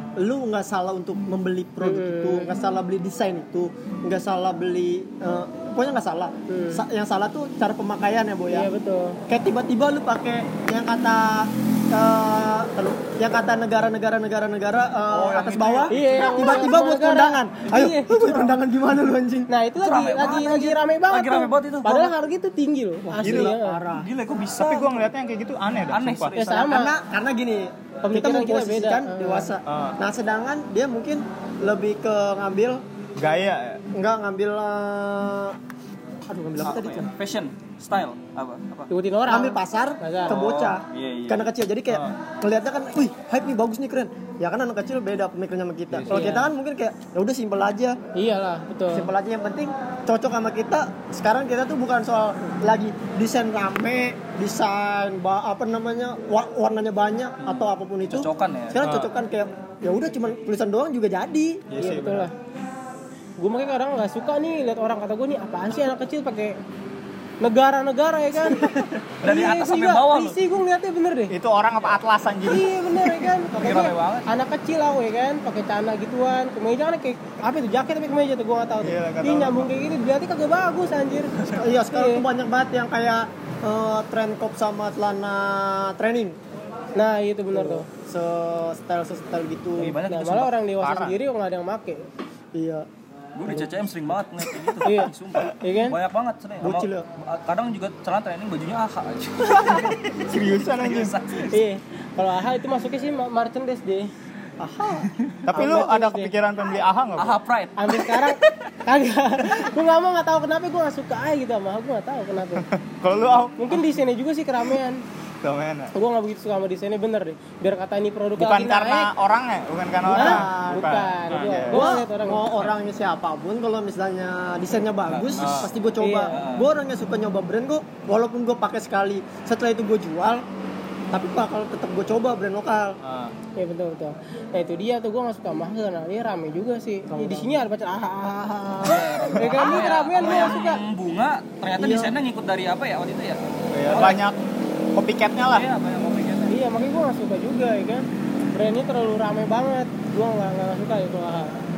lu nggak salah untuk membeli produk Hmm. itu, nggak salah beli desain itu, nggak salah beli, eh, pokoknya nggak salah. Hmm. Sa- yang salah tuh cara pemakaian ya, boy ya. Iya betul. Kayak tiba-tiba lu pakai yang kata eh, aduh, yang kata negara-negara negara-negara eh, Oh, yang atas itu bawah, ya? Iya, yang tiba-tiba yang buat negara. kondangan. Ayo, Iya. buat kondangan gimana lu anjing? Nah itu lagi Rame lagi banget, lagi anjir. rame banget. Lagi rame tuh. banget itu. Padahal harga itu tinggi loh. Asli Gila, ya. parah. Gila kok bisa. Tapi gua ngeliatnya yang kayak gitu aneh dah, Aneh, sumpah. Ya sama. Karena karena gini, kita Pemikiran kita beda. memposisikan Eh. dewasa. Ah. Eh. Nah, sedangkan dia mungkin lebih ke ngambil Gaya ya. Enggak ngambil eh, aduh ngambil apa Apa tadi ya? tuh? Fashion, style, apa? Apa? Ikutin orang. Ngambil pasar Pasar. ke bocah. Oh, iya, iya. Karena kecil jadi kayak ngeliatnya kan, wih, hype nih bagus nih keren. Ya kan anak kecil beda pemikirannya sama kita. Kalau Iya. kita kan mungkin kayak ya udah simpel aja. Iyalah Oh. betul. Simpel aja yang penting cocok sama kita. Sekarang kita tuh bukan soal lagi desain rame, desain ba- apa namanya? wa- warnanya banyak atau apapun itu. Cocokan ya? Sekarang Ah. cocokan kayak ya udah cuman tulisan doang juga jadi. Iya Iya sih, betul lah. Gue makanya kadang nggak suka nih lihat orang kata gue nih apaan sih anak kecil pakai negara-negara ya kan. Dari Iya, gua atas sampai juga bawah loh. Risih gue ngeliatnya bener deh. Itu orang apa atlas anjing? Iya bener ya kan. Lagi Makanya rame banget. Anak kecil aku ya kan, pakai celana gituan, kemeja kan kayak apa itu jaket tapi kemeja tuh gue nggak tahu. tuh. Iya, nggak Ih tahu. nyambung kayak gitu, berarti kagak bagus anjir. Iya sekarang tuh Iya. banyak banget yang kayak eh, tren kop sama celana training Nah itu bener tuh. se style se style gitu. Lagi banyak Nah itu malah sumpah. orang dewasa Parah. sendiri nggak ada yang make. Iya. Gue di CCM sering banget ngeliat kayak gitu. Iya. Sumpah. Iya kan? Banyak banget sering. Sama- Bocil ya? Kadang juga celana training bajunya AHA aja. Seriusan anjing. Seriusan. Iya. Kalau AHA itu masuknya sih ma- merchandise deh. Tapi lu ya. ada kepikiran pembeli AHA enggak? AHA Pride. ambil sekarang kagak gue nggak mau nggak tahu kenapa gue nggak suka aja gitu sama aku nggak tahu kenapa Kalau lu AHA mungkin di sini juga sih keramaian gimana? gue nggak begitu suka sama desainnya bener deh biar kata ini produk lagi Bukan karena naik, orangnya, bukan karena Bukan. orang. Bukan. Nah, Gua- iya. gua Gua liat orang. mau orangnya siapapun kalau misalnya desainnya bagus pasti gue coba. Iya. Gue orangnya suka nyoba brand kok walaupun gue pakai sekali setelah itu gue jual tapi bakal tetap gue coba brand lokal. Ah. ya betul betul nah itu dia tuh gue nggak suka mahal karena dia rame juga sih Ya, di sini ada baca ah ah, ah, ah. ya kan ini keramaian gue nggak suka Iya. Yang bunga ternyata desainnya ngikut dari apa ya waktu itu ya? Iya, banyak copycatnya lah. Iya, banyak kopinya. iya makanya gue nggak suka juga ya kan brandnya terlalu rame banget gue nggak nggak suka itu ah, AHA